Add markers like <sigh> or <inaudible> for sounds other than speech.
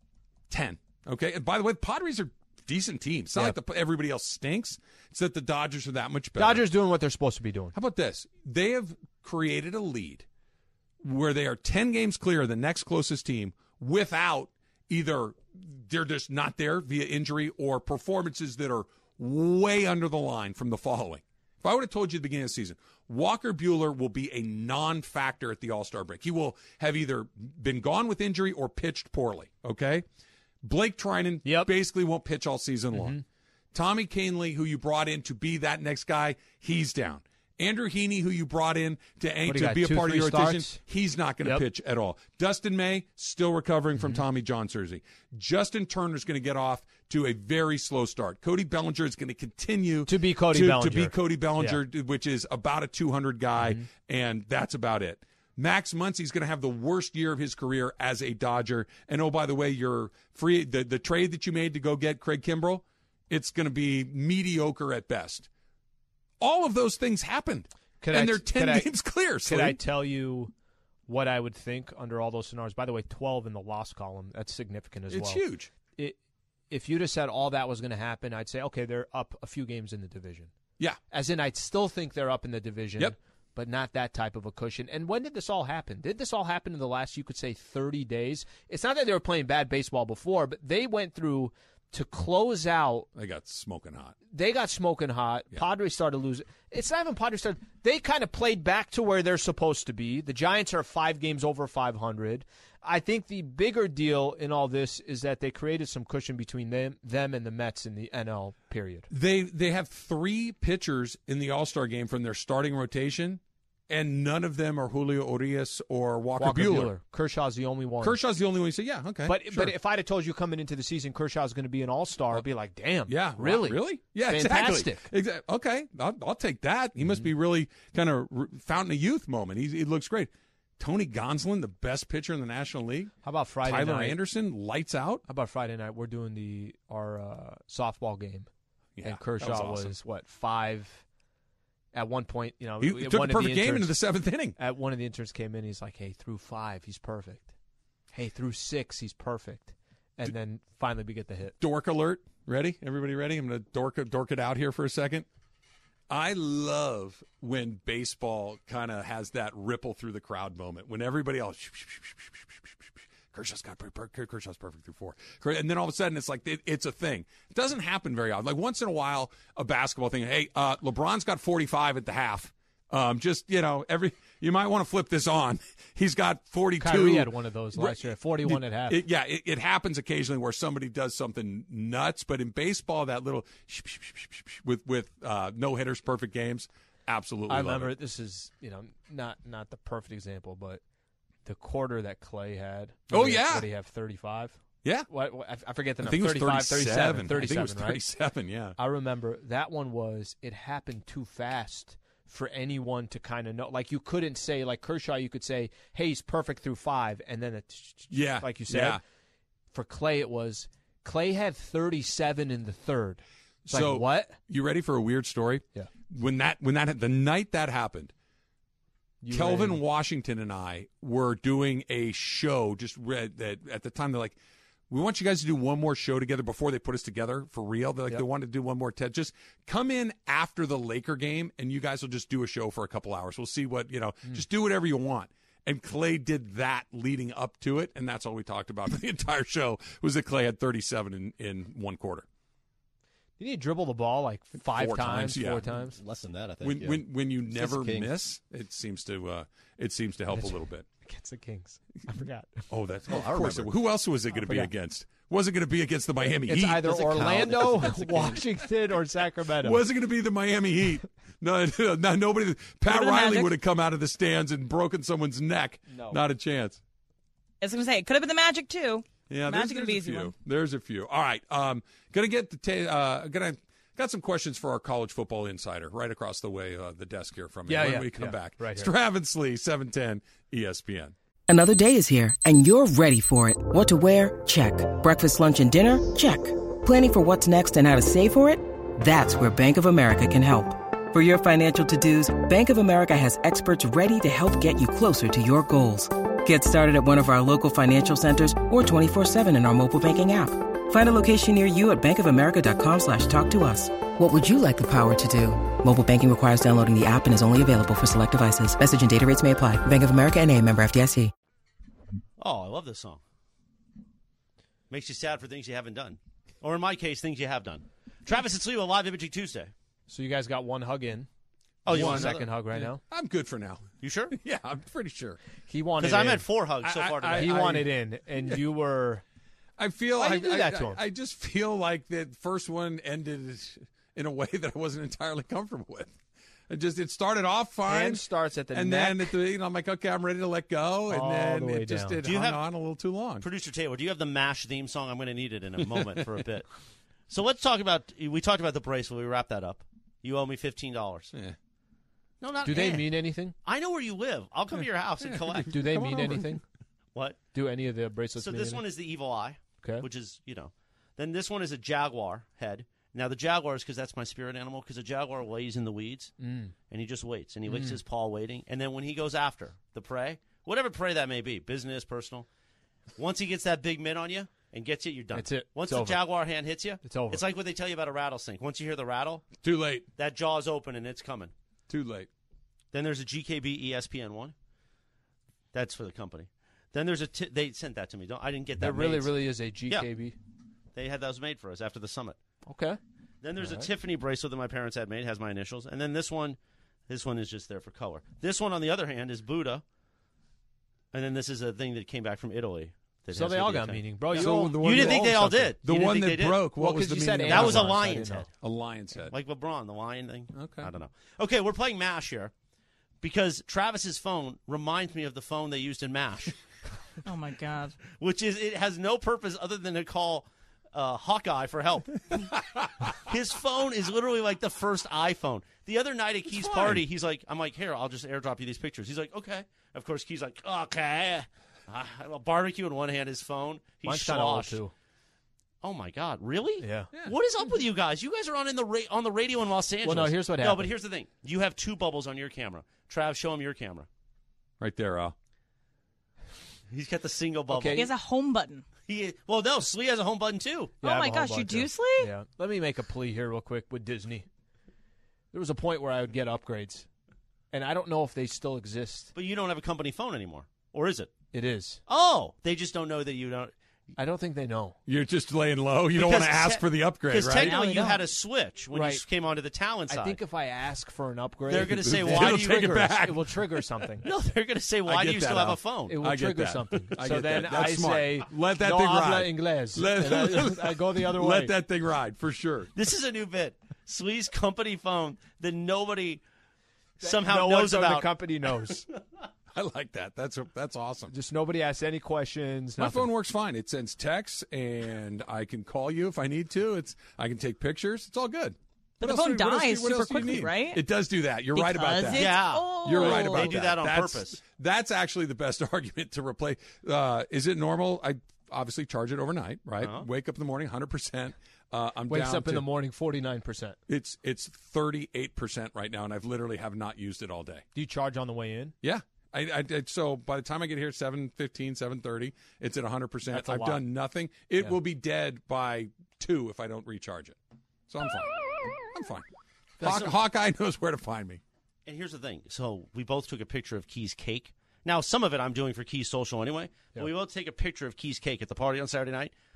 10 okay and by the way the padres are decent teams it's not like the, everybody else stinks it's that the dodgers are that much better Dodgers doing what they're supposed to be doing. how about this? They have created a lead where they are 10 games clear of the next closest team without either they're just not there via injury or performances that are way under the line from the following. If I would have told you at the beginning of the season, Walker Bueller will be a non factor at the All Star break, he will have either been gone with injury or pitched poorly. Okay. Blake Trinan basically won't pitch all season long. Tommy Canley, who you brought in to be that next guy, he's down. Andrew Heaney, who you brought in to, What do you to got, be a two, part of three your rotation, starts? he's not going to Yep. Mm-hmm. pitch at all. Dustin May, still recovering from Tommy John surgery. Justin Turner's going to get off to a very slow start. Cody Bellinger is going to continue to be Cody to, Bellinger. Mm-hmm. be Cody Bellinger, which is about a 200 guy, and that's about it. Max Muncy's going to have the worst year of his career as a Dodger. And oh, by the way, your free the, the trade that you made to go get Craig Kimbrell, it's going to be mediocre at best. All of those things happened, Could and I- they're ten could I- games clear. Could I Sleep. tell you what I would think under all those scenarios? By the way, twelve in the loss column that's significant as It's well. huge. It, if you'd have said all that was going to happen, I'd say okay, they're up a few games in the division. Yeah, as in I'd still think they're up in the division. Yep. But not that type of a cushion. And when did this all happen? Did this all happen in the last, you could say, 30 days? It's not that they were playing bad baseball before, but they went through to close out They got smoking hot. they got smoking hot. Padres started losing. It's not even Padres started. They kind of played back to where they're supposed to be. The Giants are five games over 500. I think the bigger deal in all this is that they created some cushion between them, them and the Mets in the NL period. They they have three pitchers in the All Star game from their starting rotation, and none of them are Julio Urias or Walker, Bueller. Kershaw's the only one. Kershaw's the only one. You say, yeah, okay, But sure. but if I'd have told you coming into the season Kershaw's going to be an all star, I'd be like, damn, yeah, wow, really, really, yeah, fantastic. Mm-hmm. exactly. Exact- Okay, I'll, I'll take that. He must be really kind of r fountain of youth moment. He's, he looks great. Tony Gonsolin, the best pitcher in the National League. How about Friday Tyler night? Anderson lights out. How about Friday night? We're doing the our uh, softball game, Yeah, and that was Kershaw was, uh, awesome. what five. At one point, you know, He we- took a one of the perfect game interns- into the seventh inning. At one of the interns came in, he's like, "Hey, through five, he's perfect. Hey, through six, he's perfect." And then finally, we get the hit. dork alert. Ready? Everybody ready? I'm going to dork dork it out here for a second. I love when baseball kind of has that ripple through the crowd moment when everybody else Kershaw's got per- per- Kershaw's perfect through four, Ker- and then all of a sudden it's like it, it's a thing. It doesn't happen very often. Like once in a while, a basketball thing. Hey, uh, LeBron's got forty five at the half. Um, just you know, every you might want to flip this on. <laughs> He's got forty two. Kyrie had one of those last year, 41 at half. It, yeah, it, it happens occasionally where somebody does something nuts, but in baseball, that little with with uh, no hitters, perfect games, absolutely. I love remember it. this is you know not not the perfect example, but the quarter that Clay had. Oh, What did he- what yeah. did he have thirty five? Yeah. what, what- I f- I forget the I number. think it was 35, 37, 37. I think it was 37, right? 37, yeah. I remember that one was it happened too fast for anyone to kind of know. Like you couldn't say like Kershaw, you could say, "Hey, he's perfect through five, and then it, Yeah, like you said. yeah. For Clay, it was Clay had thirty seven in the third. It's so like, what? You ready for a weird story? Yeah. When that when that the night that happened, You Kelvin ready? Washington and I were doing a show. Just read that at the time they're like, we want you guys to do one more show together before they put us together for real. They're like Yep. they wanted to do one more TED. Just come in after the Laker game and you guys will just do a show for a couple hours. We'll see what you know. Just do whatever you want. And Clay did that leading up to it, and that's all we talked about <laughs> for the entire show was that Clay had 37 in, in one quarter. Did he dribble the ball like five Four times, times, yeah. four times? Less than that, I when when when you Against the never Kings. miss, it seems to uh, it seems to help That's a little bit. Against the Kings. I forgot. Oh, that's Oh, of I course. It, remember. who else was it I Oh, going to be forgot. against? Was it going to be against the Miami It's Heat? either Does it count? <laughs> Orlando, Washington, or Sacramento. Was it going to be the <laughs> Miami Heat? No, <laughs> no nobody. Pat Go to the Riley Magic. would have come out of the stands and broken someone's neck. No. Not a chance. <laughs> I was gonna say it could have been the Magic too. Yeah, there's, Magic there's would be a easy few. one. There's a few. All right, um, gonna get the ta- uh, gonna Got some questions for our college football insider right across the way, uh, the desk here from him. Yeah, when yeah, we come yeah, back, right here. Straven Slee, seven ten, E ESPN. Another day is here, and you're ready for it. What to wear? Check. Breakfast, lunch, and dinner? Check. Planning for what's next and how to save for it? That's where Bank of America can help. For your financial to-dos, Bank of America has experts ready to help get you closer to your goals. Get started at one of our local financial centers or 24-7 in our mobile banking app. Find a location near you at bankofamerica.com slash talk to us. What would you like the power to do? Mobile banking requires downloading the app and is only available for select devices. Message and data rates may apply. Bank of America and a member FDIC. Oh, I love this song. Makes you sad for things you haven't done, or in my case, things you have done. Travis and Slee with Live Imaging Tuesday. So you guys got one hug in. Oh, you One want another? second hug right now? I'm good for now. <laughs> You sure? yeah, I'm pretty sure. He wanted Because I'm in. at four hugs so far today. he wanted in, and you <laughs> were. I feel Why I, you do I- that to I- him? I just feel like that first one ended in a way that I wasn't entirely comfortable with. It just it started off fine. Hand starts at the and then neck. at the you know I'm like okay I'm ready to let go and All then the way it just down. it Do you hung have- on a little too long. Producer Taylor, do you have the MASH theme song? I'm going to need it in a moment for a bit. So let's talk about. We talked about the bracelet. We wrap that up. You owe me fifteen dollars. No, not. Do they eh. mean anything? I know where you live. I'll come to <laughs> your house and collect. Do they mean anything? What? Do any of the bracelets So mean this one is the evil eye, Okay. which is you know. Then this one is a jaguar head. Now the jaguar is because that's my spirit animal because a jaguar lays in the weeds Mm. and he just waits and he licks Mm. his paw waiting and then when he goes after the prey, whatever prey that may be, business, personal, once he gets that big mid on you and gets it, you're done. That's it. Once It's the over. jaguar hand hits you, It's over. It's like what they tell you about a rattlesnake. Once you hear the rattle, too late. That jaw's open and it's coming. Too late. Then there's a GKB ESPN one. That's for the company. Then there's a t- they sent that to me. Don't I didn't get that. There really, made. really is a Yeah. GKB. They had those made for us after the summit. Okay. Then there's All a right. Tiffany bracelet that my parents had made, has my initials. And then this one, this one is just there for color. This one, on the other hand, is Buddha. And then this is a thing that came back from Italy. that So has they to all be a got thing. meaning, bro. Yeah. You You, own- you didn't think own they all something. did. The You didn't one think that they did. broke, what Well, was 'cause the you said meaning of That was a Amazon, so I lion's didn't head. know. A lion's head. Like LeBron, the lion thing. Okay. I don't know. Okay, we're playing MASH here because Travis's phone reminds me of the phone they used in MASH. Oh my god. which is it has no purpose other than to call uh, Hawkeye for help. His phone is literally like the first iPhone. The other night at Key's party, he's like, "I'm like, here, I'll just airdrop you these pictures." He's like, "Okay." Of course, Key's like, "Okay." Uh, a barbecue in one hand, his phone. He's Mine's kinda old, sloshed. too. Oh my God! Really? Yeah. What is up with you guys? You guys are on in the ra- on the radio in Los Angeles. no, here's what No, but happened. here's the thing: you have two bubbles on your camera. Trav, show him your camera. Right there, Al. He's got the single bubble. He has a home button. He well, no, Slee has a home button too. Yeah, I oh my have a whole gosh, you bunch, do yeah. sleep? Yeah. Let me make a plea here real quick with Disney. There was a point where I would get upgrades, and I don't know if they still exist. But you don't have a company phone anymore, or is it? It is. Oh, they just don't know that you don't. I don't think they know. You're just laying low. You don't Because want to ask te- for the upgrade, Because right? technically, Now they you had don't. a switch when you Right. came onto the talent side. I think if I ask for an upgrade, <laughs> They're gonna say, it "Why do you- triggers- Take it back." will trigger something. <laughs> <laughs> no, they're going to say, "Why do you still have a phone?" It will trigger <laughs> something. so then I say, let that no thing habla ride. Inglés. Let- And <laughs> I, I go the other way. Let that thing ride for sure. <laughs> This is a new bit. Slee's company phone that nobody somehow no knows one about. The <laughs> company knows. I like that. That's that's awesome. Just nobody asks any questions. My nothing. phone works fine. It sends texts, and I can call you if I need to. It's I can take pictures. It's all good. But What the else phone do- what else do- dies what super else do you quickly, need? right? It does do that. You're right about Because that. it's Yeah. old. you're right about They do that on That's- purpose. That's actually the best <laughs> argument to replace. Uh, is it normal? I obviously charge it overnight, right? Uh-huh. Wake up in the morning, hundred percent. Uh, I'm Wakes down up in to- the morning, forty nine percent. It's it's thirty eight percent right now, and I've literally have not used it all day. Do you charge on the way in? Yeah. I, I did- so by the time I get here, 7.15, 7.30, it's at 100%. That's a I've lot. done nothing. It Yeah. will be dead by 2 if I don't recharge it. So I'm fine. I'm fine. That's Hawk, a- Hawkeye <laughs> knows where to find me. And here's the thing. So we both took a picture of Key's cake. Now, some of it I'm doing for Key's social anyway. But Yeah. we both take a picture of Key's cake at the party on Saturday night.